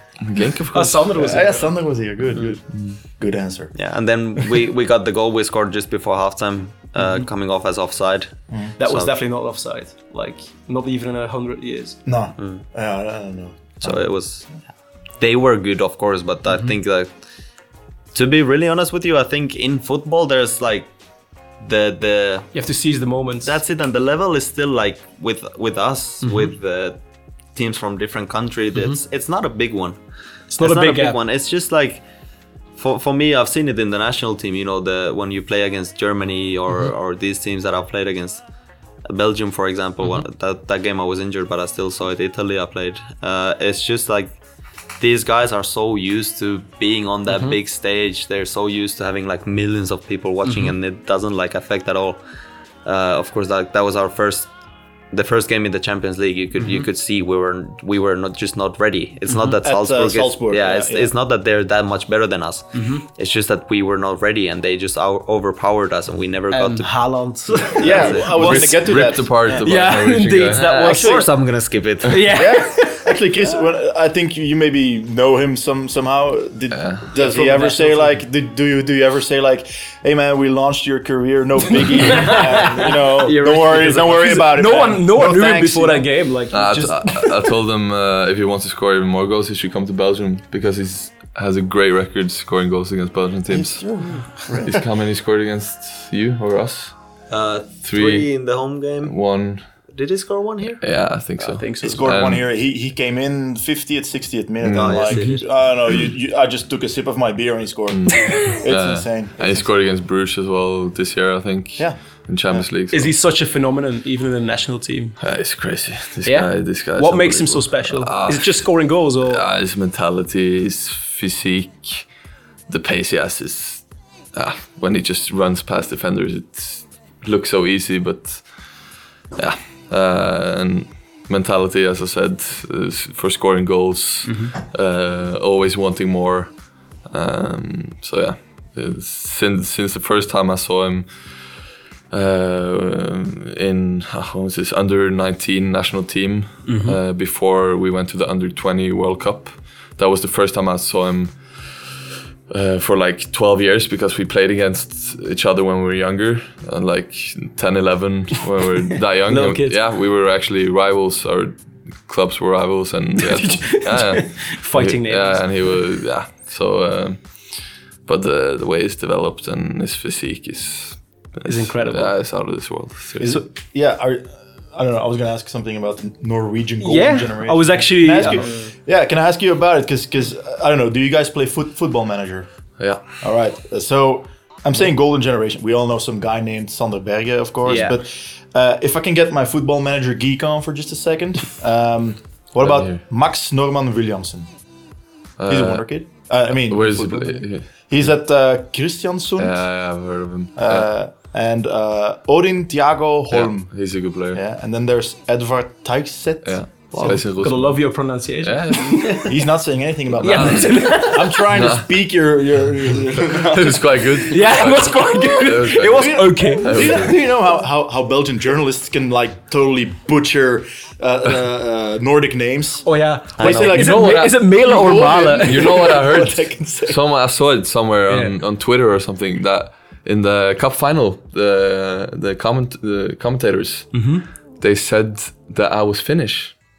Genk, of Oh, course. Sander was Yeah, yeah, Sander was here. Good, good, good answer. Yeah, and then we, we got the goal we scored just before halftime, uh, coming off as offside. That was So- definitely not offside. Like, not even in a hundred years. No, yeah, Uh, I don't know. So it was. They were good, of course, but I think that, to be really honest with you, I think in football there's like the the You have to seize the moments. that's it, and the level is still like with with us with uh, teams from different countries. It's it's not a big one. it's not it's a big, gap. one. It's just like for, for me, I've seen it in the national team. You know, the when you play against Germany or Mm-hmm. or these teams that I've played against. Belgium, for example, Mm-hmm. one- that that game I was injured, but I still saw it. Italy, I played. Uh, it's just like these guys are so used to being on that Mm-hmm. big stage. They're so used to having like millions of people watching, and Mm-hmm. it doesn't like affect at all. Uh, of course, that that was our first the first game in the Champions League, you could you could see we were we were not just not ready. It's not that Mm-hmm. At, uh, Salzburg, is- Salzburg, yeah, yeah, it's, yeah. Mm-hmm. it's not that they're that much better than us. It's just that we were not ready, and they just out- overpowered us, and we never got And to. Haaland. Yeah, That's it. I was Ripped- gonna get to ripped that. apart. the Norwegian guy. That Uh, of course, I'm gonna skip it. yeah. Actually, Chris, when, I think you, you maybe know him some somehow. Did, Uh, Does he ever say like, did, do you do you ever say like, hey man, we launched your career, no biggie, and, you know, don't worry, don't worry about it. No man. one, no one knew him thanks, before you that know. game. Like, I, it's just I, I told him uh, if he wants to score even more goals, he should come to Belgium because he's has a great record scoring goals against Belgian teams. He's come and he scored against you or us. Uh, Three. three in the home game. One, Did he score one here? yeah, I think so. I think so. He scored Um, one here. He, he came in 50th, 60th minute. Mm. No, Oh, and yes, like, he did. I don't know. You, you, I just took a sip of my beer and he scored. Mm. it's Uh, insane. Uh, And he scored against Bruges as well this year, I think. Yeah. In Champions League. so- is he such a phenomenon, even in the national team? Uh, it's crazy. This Yeah? guy. This guy. is What makes him so unbelievable. special? Ah. is it just scoring goals, or Uh, his mentality, his physique, the pace he has is. Uh, when he just runs past defenders, it looks so easy, but yeah. Uh, and mentality, as I said, is for scoring goals, uh, always wanting more. Um, so yeah, it's- since since the first time I saw him uh, in uh, what was this under 19 national team Mm-hmm. uh, before we went to the under 20 World Cup. That was the first time I saw him uh, for like 12 years because we played against each other when we were younger, and like 10, 11 when we were that young. Little And- kids. Yeah, we were actually rivals. Our clubs were rivals, and yeah, yeah, fighting he, names? yeah, and he was yeah. So, um, but the the way he's developed and his physique is Is incredible. Yeah, it's out of this world. Is- yeah, are, I don't know. I was gonna ask something about the Norwegian golden Yeah, generation. I was actually. uh, Can I ask you- yeah, can I ask you about it? Because I don't know. Do you guys play foot, Football Manager? Yeah. All right. uh, So I'm saying golden generation. We all know some guy named Sander Berge, of course. Yeah. But uh, if I can get my Football Manager geek on for just a second, um, what about here. Max Norman Williamson? He's a wonder kid. Uh, I mean, Where is he? football- play- he's at uh, Kristiansund Yeah, I've heard of him. Yeah. uh, and uh, Odin Thiago Holm. Yeah, he's a good player. Yeah. and then there's Edvard Teixeira. Yeah. Plays in Gotta Rosenborg. love your pronunciation. Yeah, He's not saying anything about Yeah, Uh, that. I'm trying to speak your. your, your, your- it was quite good. yeah it was quite good. It was quite It was good. okay. Do you, know, do you know how, how, how Belgian journalists can like totally butcher uh, uh, uh, Nordic names? Oh yeah. They say, like, Is, know it, that- is it mailen or malen? You know what I heard? What I can say. Some I saw it somewhere on, Yeah. on Twitter or something that in the cup final the the comment the commentators Mm-hmm. they said that I was Finnish.